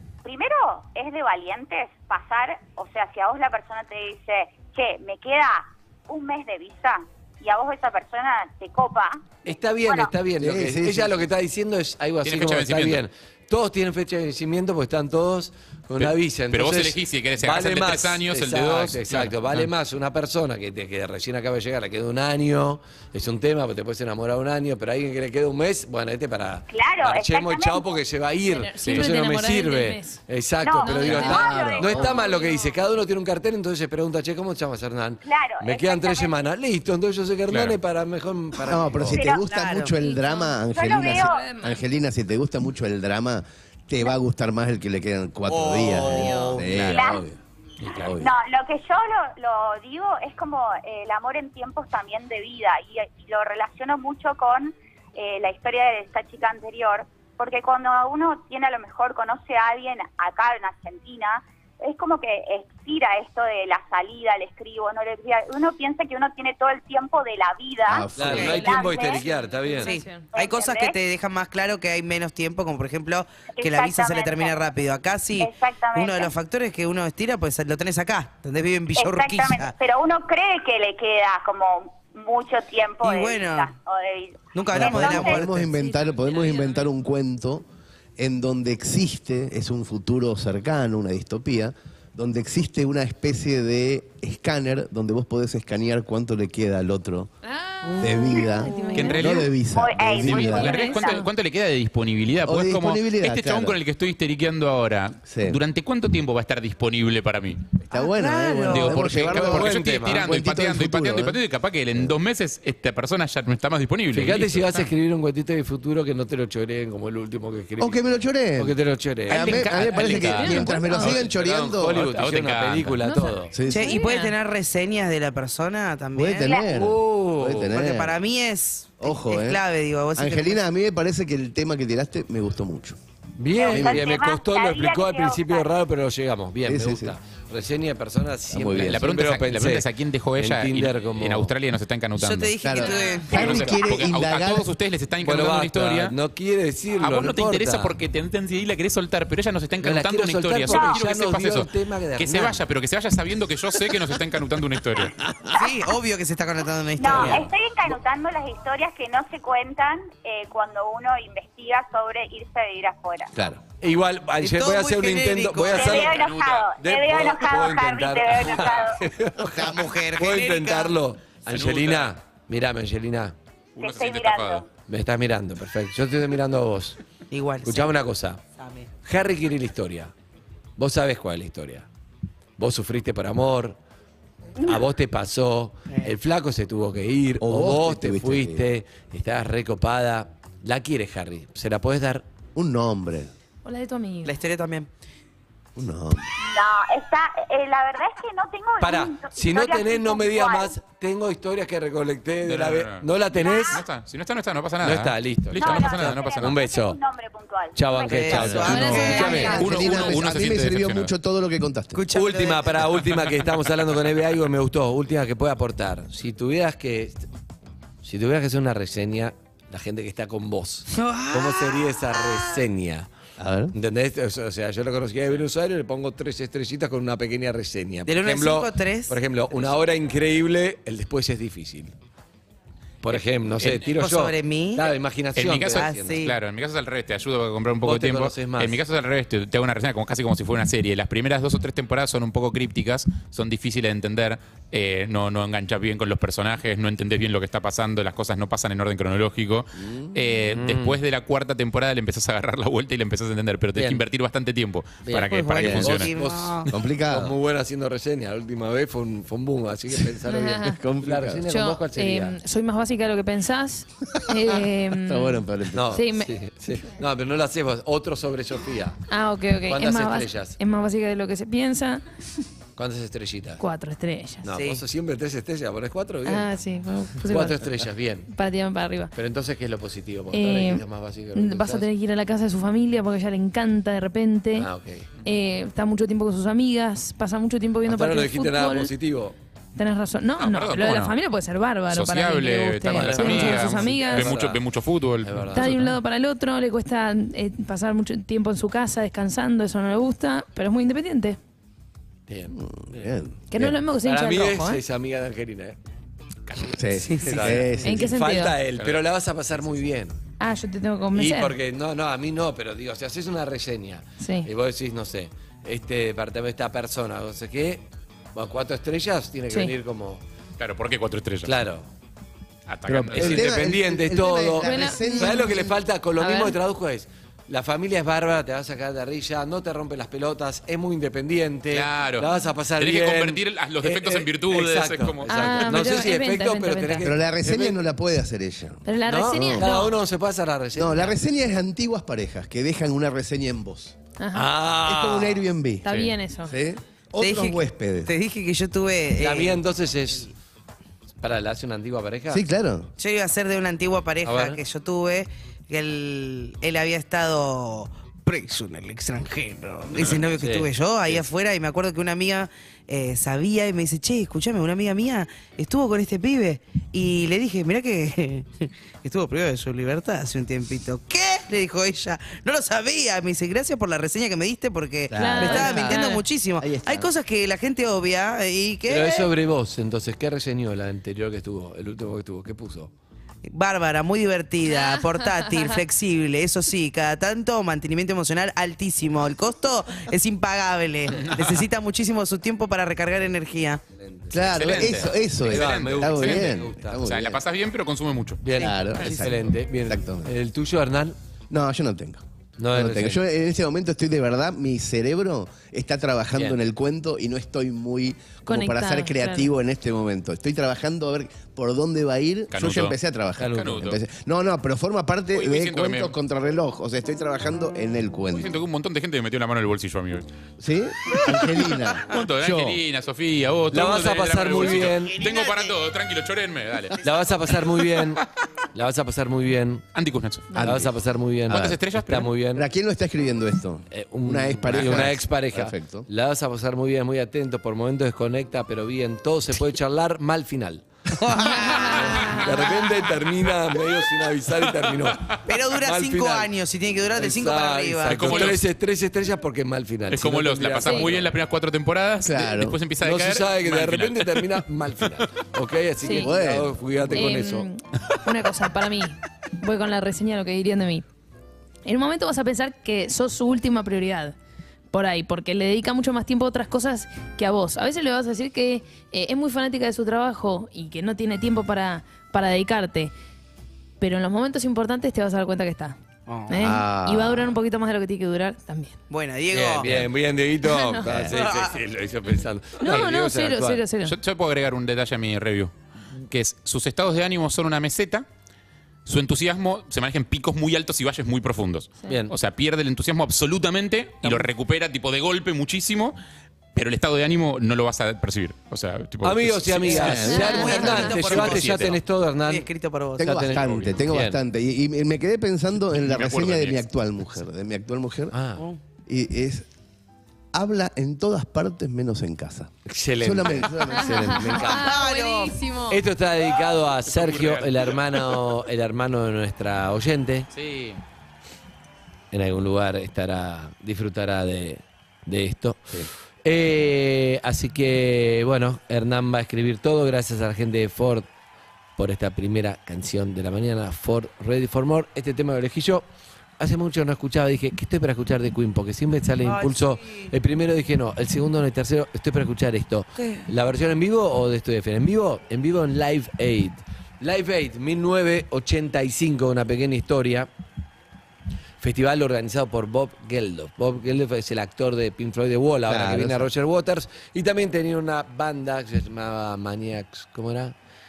primero es de valientes pasar, o sea, si a vos la persona te dice, che, me queda un mes de visa y a vos esa persona te copa, Está bien, está bien. lo Sí, que- sí, ella sí. lo que está diciendo es algo así Tiene fecha como de está bien. vencimiento. Todos tienen fecha de vencimiento porque están todos con Pe- una visa. pero vos entonces elegís si querés agarrar el de tres años, el de exacto, dos, Exacto, claro. vale Ah. más una persona que, te- que recién acaba de llegar, le queda un año, es un tema, porque te puedes enamorar un año, pero alguien que le queda un mes, bueno, este para Claro, marchemos y exactamente. chao porque se va a ir. Pero siempre Entonces no te me enamorás del sirve. mes. Exacto, No, pero no, digo, no, está- claro. no está mal lo que dice. Cada uno tiene un cartel, entonces pregunta, che, ¿cómo te llamas Hernán? Claro, Me quedan tres semanas. Listo, entonces yo sé que Hernán Claro. es para mejor. Para No, pero si te gusta mucho el drama, yo lo Angelina, veo- si, Angelina, si te gusta mucho el drama, te va a gustar más el que le quedan cuatro Oh, días. obvio. Sí, Claro. obvio. Obvio. No, lo que yo lo, lo digo es como eh, el amor en tiempos también de vida y, y lo relaciono mucho con eh, la historia de esta chica anterior, porque cuando uno tiene a lo mejor, conoce a alguien acá en Argentina, es como que estira esto de la salida, le escribo, no le uno piensa que uno tiene todo el tiempo de la vida. Ah, Ah, Claro, no hay tiempo de histeriquear, está bien. Sí. Hay cosas que te dejan más claro que hay menos tiempo, como por ejemplo que la visa se le Exactamente. termina rápido. Acá sí, uno de los factores que uno estira, pues lo tenés acá, donde vive en Exactamente, Villorquiza. pero uno cree que le queda como mucho tiempo Y de bueno, vida o de vida. Nunca Bueno, hablamos de la podemos, muerte. podemos inventar, podemos inventar un cuento en donde existe, es un futuro cercano, una distopía, donde existe una especie de escáner donde vos podés escanear cuánto le queda al otro de vida, Que en realidad- no de visa, de En vida. realidad, ¿cuánto, cuánto le queda de disponibilidad? O Porque de es como, disponibilidad, este chabón claro. con el que estoy histeriqueando ahora, ¿durante cuánto tiempo va a estar disponible para mí? Está bueno, eh, bueno. Digo, podemos porque, llevarlo a porque buen yo estoy tema. estirando y Cuentito del pateando y pateando y futuro, ¿eh? pateando y capaz que en dos meses esta persona ya no está más disponible. Fíjate si vas a a escribir un cuentito de futuro que no te lo choreen como el último que escribí. O que me lo choreen. O que te lo choreen. A mí- a mí me parece que mientras me lo sigan Perdón, choreando- Hollywood, A vos te hicieron una encanta. película, No todo. Sí, Che, sí. ¿y puede tener reseñas de la persona también? Puede tener, Uh, puede tener. Porque para mí es, Ojo, es eh. clave, digo. Vos Angelina, a mí me parece que el tema que tiraste me gustó mucho. Bien, Está bien, me bien. costó, lo La explicó vida al que te va a principio raro, pero lo llegamos. Bien, Sí, me sí, gusta. Reseña de personas siempre. muy bien. La pregunta, es a, siempre la pensé pregunta es a quién dejó en ella y- Tinder como- en Australia nos están canutando. Yo te dije que Claro. tuve- Entonces, Harry quiere porque a, a indagar- todos ustedes les están Bueno, encantando una basta, historia. no quiere decirlo, A vos no, no te importa. interesa porque te entendí y la querés soltar, pero ella nos está No la encanutando quiero una soltar porque historia. Solo ya quiero que nos sepas dio eso. el tema de que se Hernán. vaya, pero que se vaya sabiendo que yo sé que nos está encanutando una historia. Sí, obvio que se está conectando una No, historia. estoy encanutando las historias que no se cuentan eh, cuando uno investiga sobre irse a vivir afuera. Claro. E igual, ayer todo voy a muy hacer un genérico. intento. Voy a Te hacer. veo enojado, te De- veo puedo- enojado, puedo Harry, te intentar- veo enojado. La mujer Puedo genérica. intentarlo. Angelina, mirame, Angelina. Te estoy mirando. Me estás mirando, perfecto. Yo te estoy mirando a vos. Igual. Escuchame una cosa. Harry quiere la historia. Vos sabés cuál es la historia. Vos sufriste por amor. A vos te pasó. Eh. El flaco se tuvo que ir. O, vos, te, fuiste. Estabas recopada. La quiere Harry. ¿Se la podés dar? Un nombre. O la de tu amigo. La historia también. Un nombre. No, está, eh, la verdad es que no tengo... Pará, ningún- si no historia tenés, así no me digas puntual. más. Tengo historias que recolecté de No, la no, vez. no, no. ¿No la tenés? No está. Si no está, no está, no pasa nada. No está, listo. Listo, no, pasa nada, no pasa nada. Un beso. Nombre puntual. Chao, Ángel, chao. Beso, chao. Ángel. No, escúchame. Uno- uno- uno se siente decepcionado. todo lo que contaste. última, para última que estamos hablando con Eve algo que me gustó, última que puede aportar. Si tuvieras que si tuvieras que hacer una reseña, la gente que está con vos, ¿cómo sería esa reseña? A ver. ¿Entendés? O sea, o sea, yo lo conocí a Evelyn Usuario, le pongo tres estrellitas con una pequeña reseña. Del Por uno al ejemplo, cinco, tres. Por ejemplo, una hora increíble, el después es difícil. Por ejemplo, no sé, En- tiro yo. ¿Vos sobre mí? Claro, imaginación. En mi caso, te estoy diciendo. claro, en mi caso es al revés, te ayudo a comprar un poco Vos de te tiempo. conocés más. En mi caso es al revés, te, te hago una reseña como, casi como si fuera una serie. Las primeras dos o tres temporadas son un poco crípticas, son difíciles de entender, eh, no, no enganchas bien con los personajes, no entendés bien lo que está pasando, las cosas no pasan en orden cronológico. Eh, Mm. Después de la cuarta temporada le empezás a agarrar la vuelta y le empezás a entender, pero tenés Bien. que invertir bastante tiempo Bien. para que, para que Bien. funcione. Vos- vos- vos muy buena haciendo reseña. La última vez fue un, fue un boom, así que pensalo bien. Ajá. La reseña con vos, Yo ¿cuál sería? eh, soy más básica de lo que pensás. Eh, No, Sí, me- sí, sí. no, pero no lo haces vos. Otro sobre Sofía. Ah, ok, ok. ¿Cuántas Es más, bas- estrellas? es más básica de lo que se piensa. ¿Cuántas estrellitas? Cuatro estrellas. No, vos sos siempre tres estrellas, ponés cuatro, bien. Ah, sí. Puse cuatro, estrellas, bien. Para tirar para arriba. Pero entonces, ¿qué es lo positivo? Porque ahora hay Eh, que estar más básico que vas a estás. tener que ir a la casa de su familia porque a ella le encanta de repente. Ah, ok. Eh, está mucho tiempo con sus amigas, pasa mucho tiempo viendo Hasta ahora partidos no de dijiste fútbol. nada positivo. Tenés razón. No, Ah, no, perdón, lo de ¿cómo la no? familia puede ser bárbaro para alguien que le Sociable, guste. está con las Está mucho amigas, con sus amigas. Ve, mucho, ve mucho fútbol. Está de un lado para el otro, le cuesta eh, pasar mucho tiempo en su casa descansando, eso no le gusta, pero es muy independiente. Bien. Que no es lo mismo que ser Para hincha mí del es, rojo, ¿eh? es amiga de Angelina, ¿eh? Sí, sí, sí, sí, sí. ¿En qué Falta sentido? él, pero la vas a pasar muy bien. Ah, yo te tengo que Y convencer. porque, no, no, a mí no, pero digo, si haces una reseña Sí. y vos decís, no sé, este departamento, esta persona, no sé qué, bueno, cuatro estrellas tiene que Sí. venir como. Claro, ¿por qué cuatro estrellas? Claro. Atacando. es independiente, el- el tema todo. es la Bueno, reseña. ¿Sabes lo que le falta? Con lo A mismo ver. que traduzco es. La familia es bárbara, te vas a sacar de rilla, no te rompe las pelotas, es muy independiente. Claro. La vas a pasar Tenés que bien. Eh, convertir las- los defectos en virtudes, Exacto, es como- exacto. Ah, no sé mirá, si es venta, defectos, venta, pero tenés venta. que. Pero la reseña no la puede hacer ella. Pero la ¿No? reseña. Cada No. uno- No se puede hacer la reseña. No, la reseña es antiguas parejas que dejan una reseña en vos. Ajá. Ah. Es como un Airbnb. Está bien eso. ¿Sí? Te Otros dije- huéspedes. Te dije que yo tuve. La eh, mía entonces es. ¿Para la hace una antigua pareja? Yo iba a ser de una antigua A pareja ver. que yo tuve, que él, él había estado preso en el extranjero. Ese novio que Sí, tuve yo ahí afuera, y me acuerdo que una amiga eh, sabía y me dice, che, escúchame, una amiga mía estuvo con este pibe. Y le dije, mirá que estuvo privado de su libertad hace un tiempito. ¿Qué? Le dijo ella, no lo sabía. Me dice, gracias por la reseña que me diste porque Claro, me estaba claro. mintiendo muchísimo. Hay cosas que la gente obvia eh, y que... Pero es sobre vos, entonces, ¿qué reseñó la anterior que estuvo? El último que estuvo, ¿qué puso? Bárbara, muy divertida, portátil, flexible, eso sí, cada tanto mantenimiento emocional altísimo. El costo es impagable. Necesita muchísimo su tiempo para recargar energía. Claro, Excelente. eso, eso es. Excelente, Está muy excelente. bien. está muy O sea, la bien. pasas bien, pero consume mucho. Bien, excelente. Bien. ¿El tuyo, Hernán? No, yo no tengo. No, No no tengo. sé. Yo en este momento estoy de verdad, mi cerebro está trabajando Bien. en el cuento y no estoy muy como Conectado, para ser creativo en este momento. Estoy trabajando a ver por dónde va a ir. Canuto. Yo ya empecé a trabajar. Canuto. Empecé- No, no, pero forma parte Uy, me de siento que me- cuento contra reloj. O sea, estoy trabajando en el cuento. Siento que un montón de gente me metió la mano en el bolsillo a mí hoy. ¿Sí? Angelina. Un montón, Yo. Angelina, Sofía, vos. La todo el vas a mundo tenés pasar la mano en el muy bolsillo. Tengo para todo, tranquilo, chorenme, dale. La vas a pasar muy bien. La vas a pasar muy bien. Andy Kuznetsov. La vas a pasar muy bien. ¿Cuántas estrellas? Está muy bien. ¿A quién lo está escribiendo esto? una ex pareja. Eh, Una ex pareja. Perfecto. La vas a pasar muy bien, muy atento. Por momentos desconecta, pero bien. Todo se puede charlar, mal final. De repente termina medio sin avisar y terminó. Pero dura Mal cinco final. años y tiene que durar de cinco Exacto, para arriba. exacto. Es como tres, tres estrellas porque es mal final. Es Si como no los, la termina pasás así. muy bien las primeras cuatro temporadas, de- Claro. después empieza a No decaer. se sabe que mal de final. repente termina mal final. ¿Ok? Así que Sí. cuidado, cuídate con Em, eso. Una cosa, para mí, voy con la reseña de lo que dirían de mí. En un momento vas a pensar que sos su última prioridad. Por ahí, porque le dedica mucho más tiempo a otras cosas que a vos. A veces le vas a decir que eh, es muy fanática de su trabajo y que no tiene tiempo para, para dedicarte. Pero en los momentos importantes te vas a dar cuenta que está. ¿eh? Ah. Y va a durar un poquito más de lo que tiene que durar también. Buena, Bien, bien, bien, Dieguito. Ah, sí, sí, sí, lo hizo pensando. No, Diego no, es el cero, actual. cero, cero. Yo, yo puedo agregar un detalle a mi review, que es sus estados de ánimo son una meseta, su entusiasmo se maneja en picos muy altos y valles muy profundos. Bien. O sea, pierde el entusiasmo absolutamente y lo recupera tipo de golpe muchísimo, pero el estado de ánimo no lo vas a percibir. O sea, tipo, Amigos y sí, amigas, sí, sí. ya Hernán, te llevaste, ya tenés todo, Hernán. escrito para vos. Tengo Ya tenés- bastante, tengo Bien. bastante. Y, y me me quedé pensando en la me acuerdo reseña de de mi mi ex. actual mujer. De mi actual mujer. Ah. Y es. Habla en todas partes menos en casa. Excelente. Solamente, solamente. Excelente, me encanta. Ah, Buenísimo. Esto está dedicado a Sergio, el hermano, el hermano de nuestra oyente. Sí. En algún lugar estará, disfrutará de, de esto. Eh, así que, bueno, Hernán va a escribir todo. Gracias a la gente de Ford por esta primera canción de la mañana, Ford Ready for More. Este tema lo elegí yo. Hace mucho no escuchaba, dije, ¿qué estoy para escuchar de Queen? Porque siempre sale Ay, impulso. El primero dije no, el segundo no, el tercero, estoy para escuchar esto. ¿Qué? ¿La versión en vivo o de Estudio FM? En vivo, en vivo en Live Aid. Live Aid, 1985, una pequeña historia. Festival organizado por Bob Geldof. Bob Geldof es el actor de Pink Floyd de Wall, ahora Claro, que viene sí. Roger Waters. Y también tenía una banda que se llamaba Maniacs, ¿cómo era?